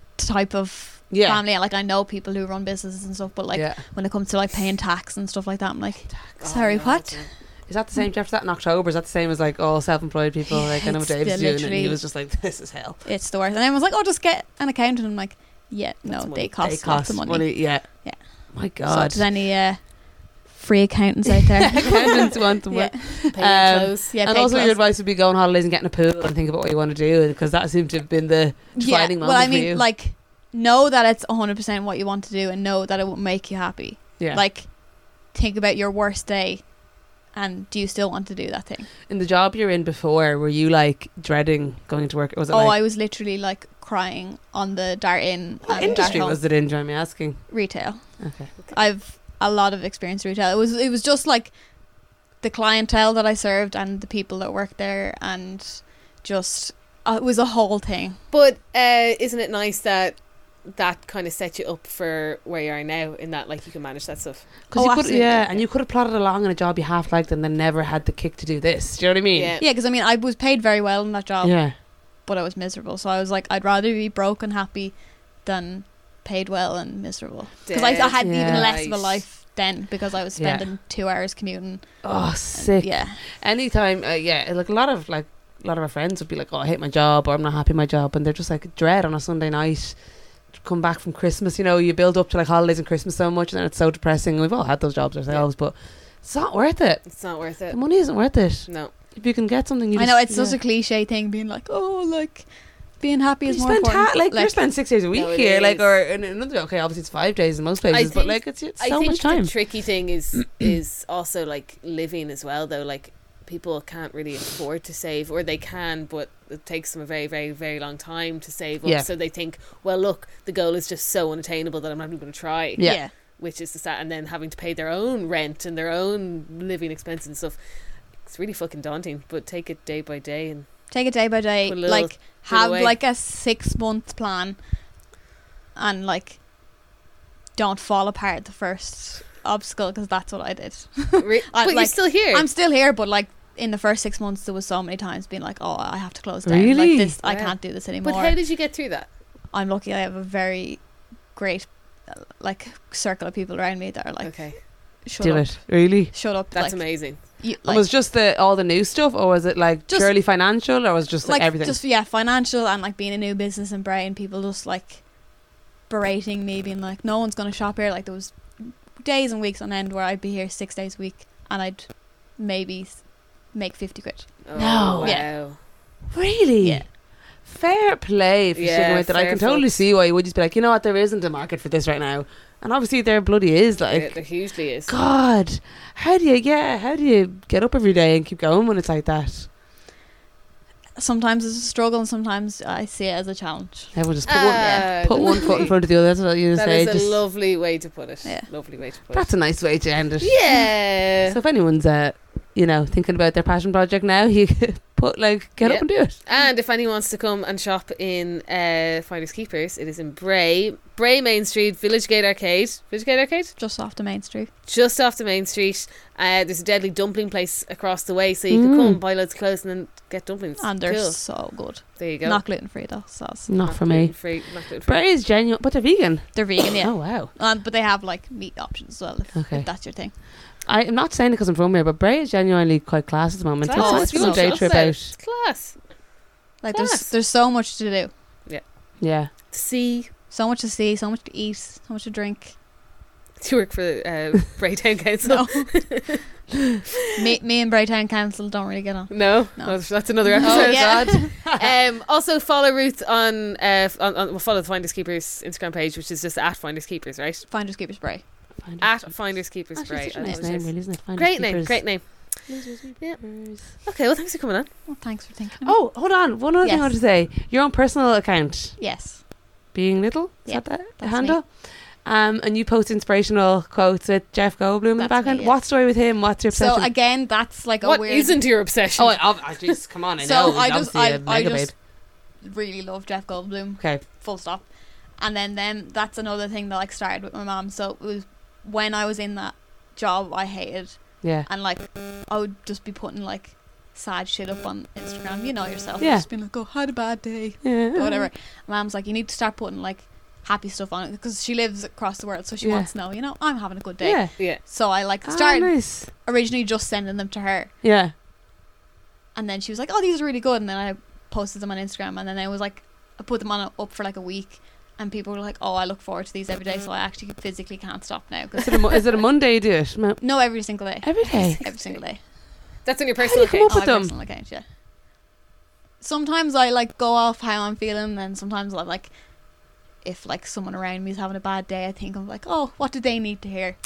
type of Yeah. family. Like I know people who run businesses and stuff, but like yeah. when it comes to like paying tax and stuff like that, I'm like, sorry, Oh, well what? done. Is that the same chapter that in October? Is that the same as like all self-employed people? Like I know It's Dave's the- doing, it and he literally- was just like, "This is hell." it's the worst. And everyone's like, oh, just get an accountant. And I'm like, yeah, no, That's money. they They cost, They cost lots of money. Yeah. Yeah. My So God. if there's any uh, free accountants out there? Accountants want to yeah, work. Pay your Um, clothes. yeah. and paid also, class. your advice would be go on holidays and get in a pool and think about what you want to do because that seemed to have been the defining well, moment I for mean, you. like, know that it's 100% what you want to do and know that it will make you happy. yeah. Like, think about your worst day and do you still want to do that thing? in the job you're in before, were you like dreading going to work? Was it Oh, like I was literally like crying on the dart in what and industry dart home. was it in? Do you mind me asking? retail. Okay. I've a lot of experience in retail. It was it was just like the clientele that I served and the people that worked there and just uh, it was a whole thing. But uh, isn't it nice that that kind of set you up for where you are now? In that, like, you can manage that stuff. 'Cause Oh, you could, absolutely, yeah, yeah. and you could have plodded along in a job you half liked and then never had the kick to do this. Do you know what I mean? Yeah. Yeah, because I mean I was paid very well in that job, Yeah. but I was miserable. So I was like, I'd rather be broke and happy than paid well and miserable. Because I, I had even Yeah. less of a Right. life then because I was Yeah. spending two hours commuting. Oh, sick. Yeah, anytime uh, yeah like a lot of like a lot of our friends would be like oh i hate my job or i'm not happy with my job and they're just like dread on a sunday night to come back from christmas you know you build up to like holidays and christmas so much and then it's so depressing we've all had those jobs ourselves but it's not worth it It's not worth it. the money isn't worth it No. if you can get something you I just, know it's yeah. such a cliche thing, being like, oh, like being happy you is more spend important. ta- like, you're spending six days a week No, it here, like is. or in another. Okay, obviously it's five days in most places, but think- like it's, it's I so think much time. the tricky thing is is also like living as well, though. Like people can't really afford to save, or they can, but it takes them a very, very, very long time to save up. Yeah. So they think, well, look, the goal is just so unattainable that I'm not even going to try. Yeah. Which is the sad, and then having to pay their own rent and their own living expenses and stuff. It's really fucking daunting, but take it day by day and take it day by day Put a little like bit have away. like a six month plan and like don't fall apart at the first obstacle because that's what i did Re- I- but you're like, still here. i'm still here but like in the first six months there was so many times being like oh i have to close down Really? like this i Wow. can't do this anymore but how did you get through that? i'm lucky i have a very great uh, like circle of people around me that are like okay, shut Do up it really. shut up that's like, amazing. you- and was just the all the new stuff, or was it like Just- purely financial, or was it just like, everything? just yeah financial and like being a new business in Bray and people just like berating me being like no one's gonna shop here like there was days and weeks on end where I'd be here six days a week and I'd maybe s- make 50 quid Oh, No. wow. Yeah. Really? Yeah. Fair play for Yeah, sticking with it. I fair can totally fucks. see why you would just be like, you know what, there isn't a market for this right now. And obviously there bloody is like there, there hugely is. God, how do you yeah, how do you get up every day and keep going when it's like that? Sometimes it's a struggle, and sometimes I see it as a challenge. Everyone just put, Ah, one, put one foot in front of the other. That's what you That say. is a just- lovely way to put it. Yeah. Lovely way to put that's a nice way to end it. it. Yeah. So if anyone's uh, you know, thinking about their passion project now, you put like get Yeah. up and do it. And if anyone wants to come and shop in uh, Finders Keepers, it is in Bray, Bray Main Street, Village Gate Arcade, Village Gate Arcade, Just off the main street. just off the main street. Uh, there's a deadly dumpling place across the way, so you Mm. can come buy loads of clothes and then get dumplings. And they're cool. so good. there you go. Not gluten free though, so it's- Not for me. gluten-free, not gluten-free. Bray is genuine, but they're vegan. they're vegan, yeah. Oh wow. Um, but they have like meat options as well if, Okay. if that's your thing. I am not saying it because I'm from here, but Bray is genuinely quite class at the moment. Class, It's nice it's to lovely. day trip out. It's class. Like Class. there's there's so much to do, Yeah. See, so much to see, so much to eat, so much to drink. do you work for uh, Bray Town Council? No, me, me and Brighton Council don't really get on. No, No. Oh, that's another episode. Oh, yeah. um, also follow Ruth on, uh, f- on, on well, follow the Finders Keepers Instagram page, which is just at Finders Keepers, right? Finders keepers spray. Finders At Keepers. Finders Keepers. Actually, Bray. Ah, Oh, such a nice name, really, isn't it? Finders Great name, Keepers. great name. Yeah. Keepers. Okay, well, thanks for coming on. Well, thanks for thinking. of me. Oh, hold on. One other thing I want to Yes. say. Your own personal account, yes, being little, is Yeah, that that the that's handle? Um, and you post inspirational quotes with Jeff Goldblum in the That's background. me, yeah. What story with him? What's your so obsession? again, that's like a What weird. not your obsession? oh, I, oh, I just come on. I so know. I he's just obviously I, a I mega just babe. really love Jeff Goldblum. Okay. full stop. And then them that's another thing that like started with my mom. So it was when I was in that job I hated Yeah. and like I would just be putting like sad shit up on Instagram, you know yourself. Yeah. Just being like, Oh, had a bad day Yeah. or whatever. Mom's like, You need to start putting like happy stuff on it because she lives across the world so she Yeah. wants to know, you know, I'm having a good day. Yeah. yeah. So I like Ah, started nice. originally just sending them to her Yeah. and then she was like, "Oh, these are really good." And then I posted them on Instagram, and then I was like, I put them on up for like a week, and people were like, "Oh, I look forward to these every day." So I actually physically can't stop now 'cause- Is it a, mo- is it a Monday you do it? Mo- no, every single day, Every day. every single day. Oh, That's on your personal you come account. up- with I them. personally can't, yeah. Sometimes I like go off how I'm feeling, and sometimes I like. If like someone around me is having a bad day, I think I'm like, oh, what do they need to hear?